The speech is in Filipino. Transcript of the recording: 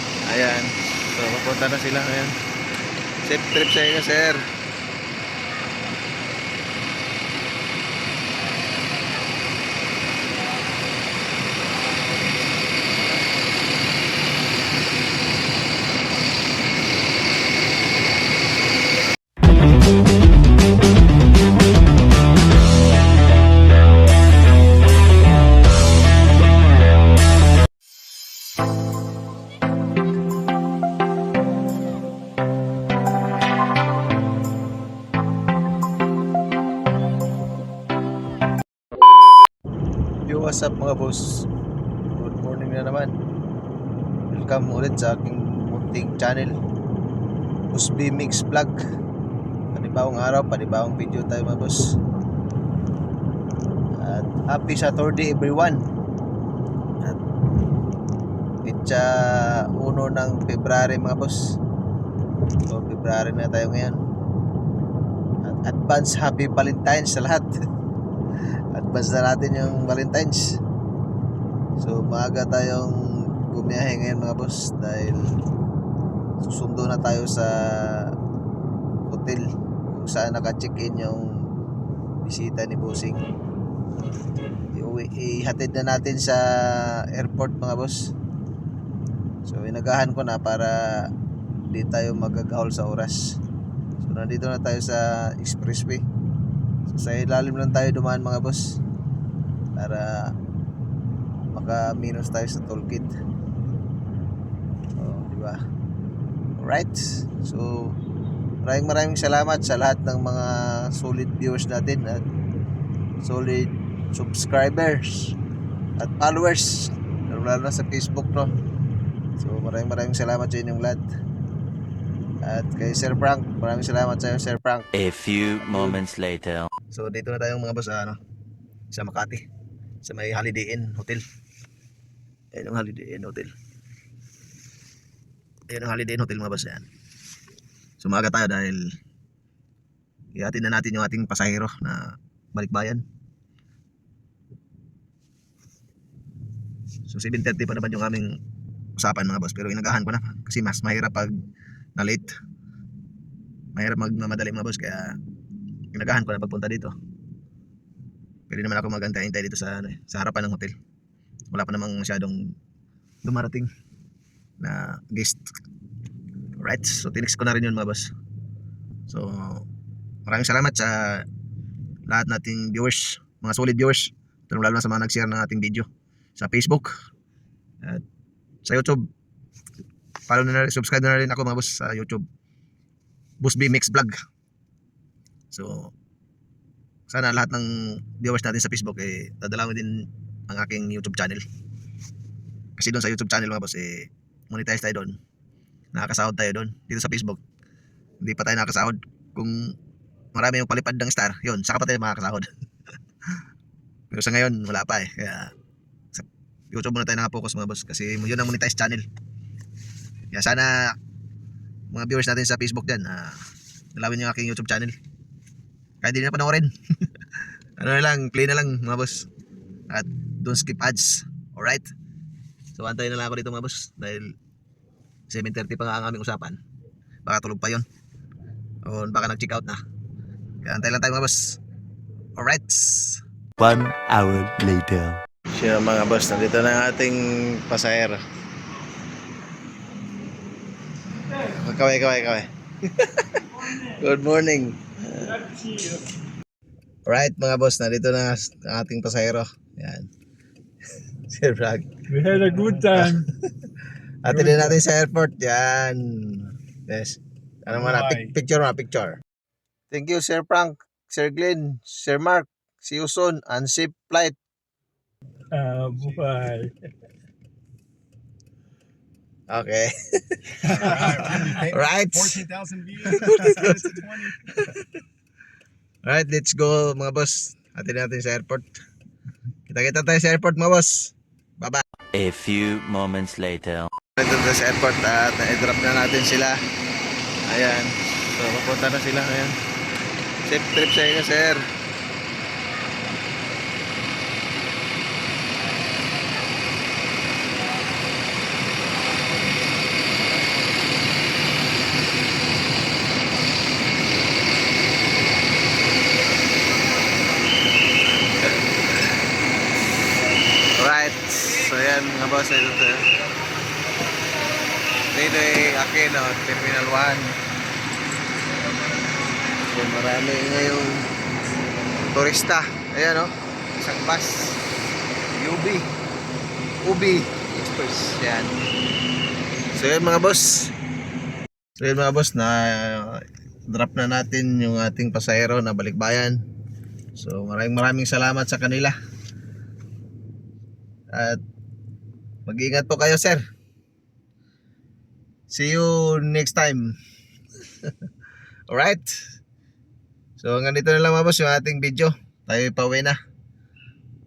Ayan. So, papunta na sila ngayon. Safe trip sa inyo, sir. What's up mga boss? Good morning na naman. Welcome ulit sa aking munting channel. Usbi Mix Vlog. Panibawang araw, panibawang video tayo mga boss. At happy Saturday everyone. At pitsa 1 ng February mga boss. So, February na tayo ngayon. At advance happy Valentine's sa lahat. advance na natin yung Valentine's. So, maaga tayong bumiyahe ngayon mga boss dahil susundo na tayo sa hotel kung saan naka-check-in yung bisita ni Bossing. Ihatid na natin sa airport mga boss. So, inagahan ko na para di tayo magagahol sa oras. So, nandito na tayo sa expressway. So, sa ilalim lang tayo dumaan mga boss para maka-minus tayo sa toolkit. Oh, di ba? Alright. So, maraming maraming salamat sa lahat ng mga solid viewers natin at solid subscribers at followers lalo na sa Facebook no. So, maraming maraming salamat sa inyong lahat. At kay Sir Frank, maraming salamat sa iyo Sir Frank. A few moments later. So dito na tayo mga boss ano sa Makati sa may Holiday Inn Hotel. Ayun ang Holiday Inn Hotel. Ayun ang Holiday Inn Hotel mga boss yan. Sumaga tayo dahil ihatid na natin yung ating pasahero na balikbayan. So 7.30 pa naman yung aming usapan mga boss pero inagahan ko na kasi mas mahirap pag na late. Mahirap magmamadali mga boss kaya inagahan ko na pagpunta dito. Pwede naman ako magantay-antay dito sa, ano, eh, sa harapan ng hotel. Wala pa namang masyadong dumarating na guest. Right, so tinix ko na rin yun mga boss. So, maraming salamat sa lahat nating viewers, mga solid viewers. Lalo lalo na sa mga nag-share ng ating video sa Facebook at sa YouTube. Follow na rin, subscribe na rin ako mga boss sa YouTube. Boss B Mix Vlog. So, sana lahat ng viewers natin sa Facebook eh dadalawin din ang aking YouTube channel. Kasi doon sa YouTube channel mga boss eh monetize tayo doon. Nakakasahod tayo doon. Dito sa Facebook hindi pa tayo nakakasahod. Kung marami yung palipad ng star, yun, saka pa tayo makakasahod. Pero sa ngayon, wala pa eh. Kaya sa YouTube muna tayo nakapokus mga boss kasi yun ang monetize channel. Kaya sana mga viewers natin sa Facebook dyan, ah, dalawin yung aking YouTube channel. Kahit hindi na panoorin. ano na lang, play na lang mga boss. At don't skip ads. Alright? So antayin na lang ako dito mga boss. Dahil 7.30 pa nga ang aming usapan. Baka tulog pa yon O baka nag-check out na. Kaya antay lang tayo mga boss. Alright? One hour later. Siya mga boss, nandito na ang ating pasahero. Kaway, kaway, kaway. Good morning. Right mga boss, nandito na ang ating pasahero. Yan. Sir Bragg. We had a good time. Atin din natin sa airport. Yan. Yes. Ano mo na, Bye. picture na, picture. Thank you, Sir Frank, Sir Glenn, Sir Mark. See you soon. And safe flight. Uh, bye. Okay. Alright, Right. 14,000 views. Started to 20. Alright, let's go mga boss. Atin natin sa airport. Kita-kita tayo sa airport mga boss. Bye-bye. A few moments later. Nandito na sa airport at na-drop na natin sila. Ayan. So, papunta na sila ngayon. Safe trip sa inyo, sir. Boss, ito to. Dito ay Aquino, Terminal 1. So marami ngayong turista. Ayan o, isang bus. UB. UB Express. Yan. So yan mga boss. So yan mga boss, na drop na natin yung ating pasahero na balikbayan. So maraming maraming salamat sa kanila. At mag-ingat po kayo sir. See you next time. Alright. So hanggang dito na lang mga boss yung ating video. Tayo pauwi na.